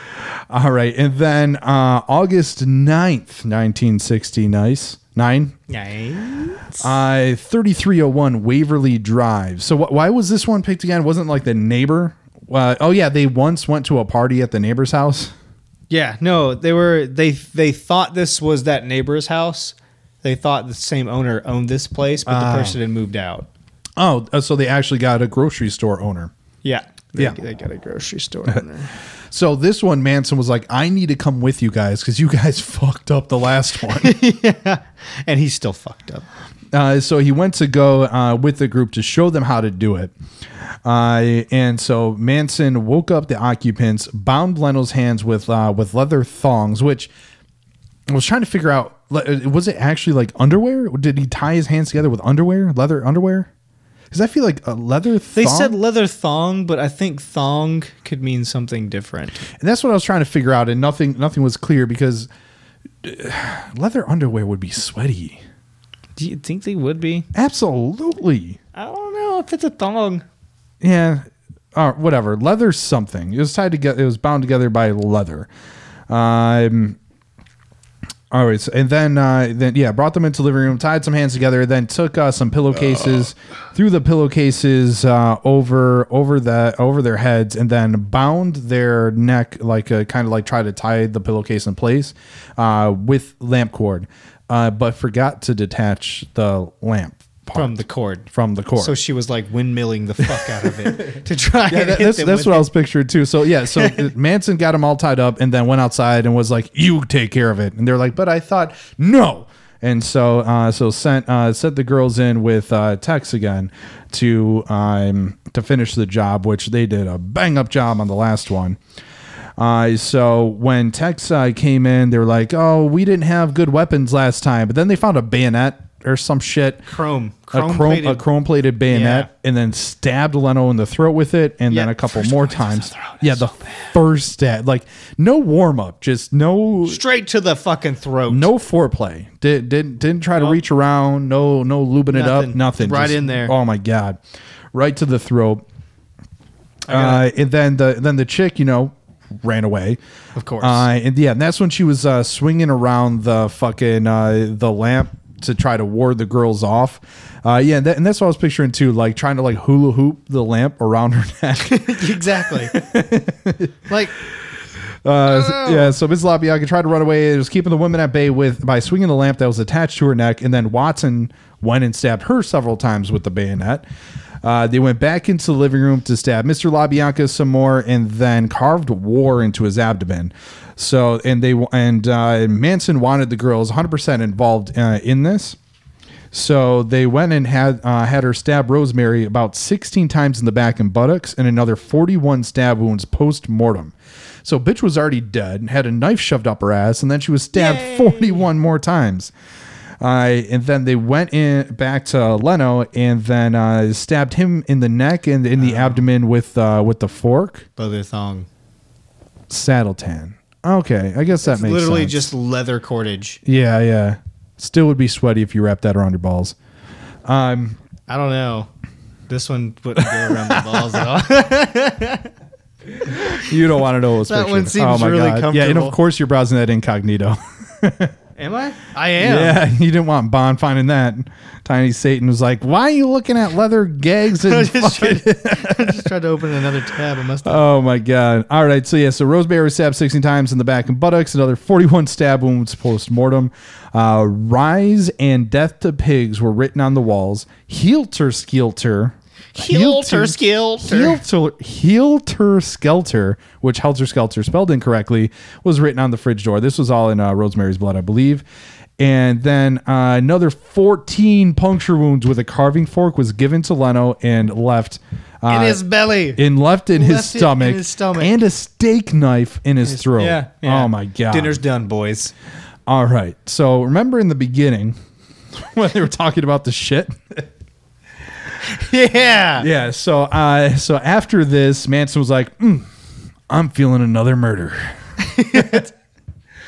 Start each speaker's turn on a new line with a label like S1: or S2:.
S1: All right, and then uh, August 9th, nineteen sixty. Nice nine. I thirty three oh one Waverly Drive. So wh- why was this one picked again? Wasn't like the neighbor? Uh, oh yeah, they once went to a party at the neighbor's house.
S2: Yeah, no, they were they they thought this was that neighbor's house. They thought the same owner owned this place, but
S1: Ah.
S2: the person had moved out.
S1: Oh, uh, so they actually got a grocery store owner.
S2: Yeah. They,
S1: Yeah.
S2: they got a grocery store in there.
S1: So this one, Manson was like, "I need to come with you guys because you guys fucked up the last one."
S2: and he's still fucked up.
S1: Uh, so he went to go uh, with the group to show them how to do it. Uh, and so Manson woke up the occupants, bound Leno's hands with uh, with leather thongs, which I was trying to figure out le- uh, was it actually like underwear? Did he tie his hands together with underwear, leather underwear? Because I feel like a leather thong.
S2: They said leather thong, but I think thong could mean something different.
S1: and that's what I was trying to figure out, and nothing nothing was clear because uh, leather underwear would be sweaty.
S2: Do you think they would be?
S1: Absolutely.
S2: I don't know if it's a thong.
S1: yeah, or whatever. Leather something. It was tied together. It was bound together by leather. Um. All right, so, and then uh, then yeah, brought them into the living room, tied some hands together, then took uh, some pillowcases, threw the pillowcases uh, over over the over their heads, and then bound their neck like a kind of like try to tie the pillowcase in place uh, with lamp cord, uh, but forgot to detach the lamp part
S2: From the cord.
S1: from the cord.
S2: So she was like windmilling the fuck out of it to try
S1: Yeah,
S2: and
S1: that,
S2: hit
S1: that's
S2: them
S1: that's
S2: with
S1: what
S2: it.
S1: I was picturing too. So yeah, so Manson got him all tied up and then went outside and was like, "You take care of it." And they're like, "But I thought no." And so uh, so sent uh, sent the girls in with uh, Tex again to um, to finish the job, which they did a bang up job on the last one. Uh, so when Tex uh, came in, they were like, "Oh, we didn't have good weapons last time," but then they found a bayonet or some shit
S2: Chrome.
S1: a chrome a
S2: plated-
S1: chrome plated bayonet
S2: Yeah.
S1: and then stabbed Leno in the throat with it and
S2: Yeah,
S1: then a couple
S2: first
S1: more
S2: one was in the
S1: times.
S2: throat.
S1: yeah,
S2: It's
S1: the first stab, like no warm up, just no
S2: Straight to the fucking throat.
S1: no foreplay. Did didn't didn't try to reach around. No no lubing it up.
S2: Nothing.
S1: Nothing.
S2: Right in there.
S1: Oh my god, right to the throat.
S2: gotta-
S1: Uh, and then the then the chick, you know, ran away.
S2: Of course.
S1: Uh, and yeah, and that's when she was uh, swinging around the fucking uh, the lamp to try to ward the girls off. Uh, yeah, and, that, and that's what I was picturing too, like trying to like hula hoop the lamp around her neck.
S2: exactly. like
S1: Uh, so- yeah, so Ms. LaBianca tried to run away. It was keeping the women at bay with by swinging the lamp that was attached to her neck, and then Watson went and stabbed her several times with the bayonet. Uh, they went back into the living room to stab Mr. LaBianca some more, and then carved war into his abdomen. So, and they and uh, Manson wanted the girls 100% involved uh, in this. So they went and had uh, had her stab Rosemary about 16 times in the back and buttocks, and another 41 stab wounds post mortem. So bitch was already dead and had a knife shoved up her ass, and then she was stabbed 41 more times. Uh, and then they went in back to Leno and then uh, stabbed him in the neck and in the
S2: Oh.
S1: abdomen with uh, with the fork.
S2: leather thong.
S1: Saddle tan. Okay, I guess that makes
S2: Literally
S1: sense.
S2: just leather cordage.
S1: yeah, yeah. Still would be sweaty if you wrapped that around your balls.
S2: I don't know. This one wouldn't go around the balls at all.
S1: You don't want to know what was
S2: That
S1: pictured. Oh
S2: one seems really
S1: Yeah, and
S2: comfortable.
S1: of course you're browsing that incognito.
S2: Am I? I am.
S1: yeah, you didn't want Bond finding that. Tiny Satan was like, "Why are you looking at leather gags?"
S2: I
S1: And
S2: just, tried, I just tried to open another tab. I must have.
S1: oh my god! All right, so yeah, so Rosemary was stabbed 16 times in the back and buttocks, another 41 stab wounds post mortem. Uh, Rise and death to pigs were written on the walls. Heelter skelter.
S2: Heelter skelter.
S1: Heelter, heelter skelter, which helter skelter spelled incorrectly, was written on the fridge door. This was all in uh, Rosemary's blood, I believe. And then uh, another 14 puncture wounds with a carving fork was given to Leno and left. Uh,
S2: in his belly.
S1: and left in his
S2: Left it in
S1: stomach,
S2: his stomach.
S1: and a steak knife in his, throat.
S2: yeah, yeah.
S1: Oh my god!
S2: Dinner's done, boys.
S1: All right. So remember in the beginning when they were talking about the shit.
S2: Yeah.
S1: Yeah. So, uh, so after this, Manson was like, "Mm, "I'm feeling another murder."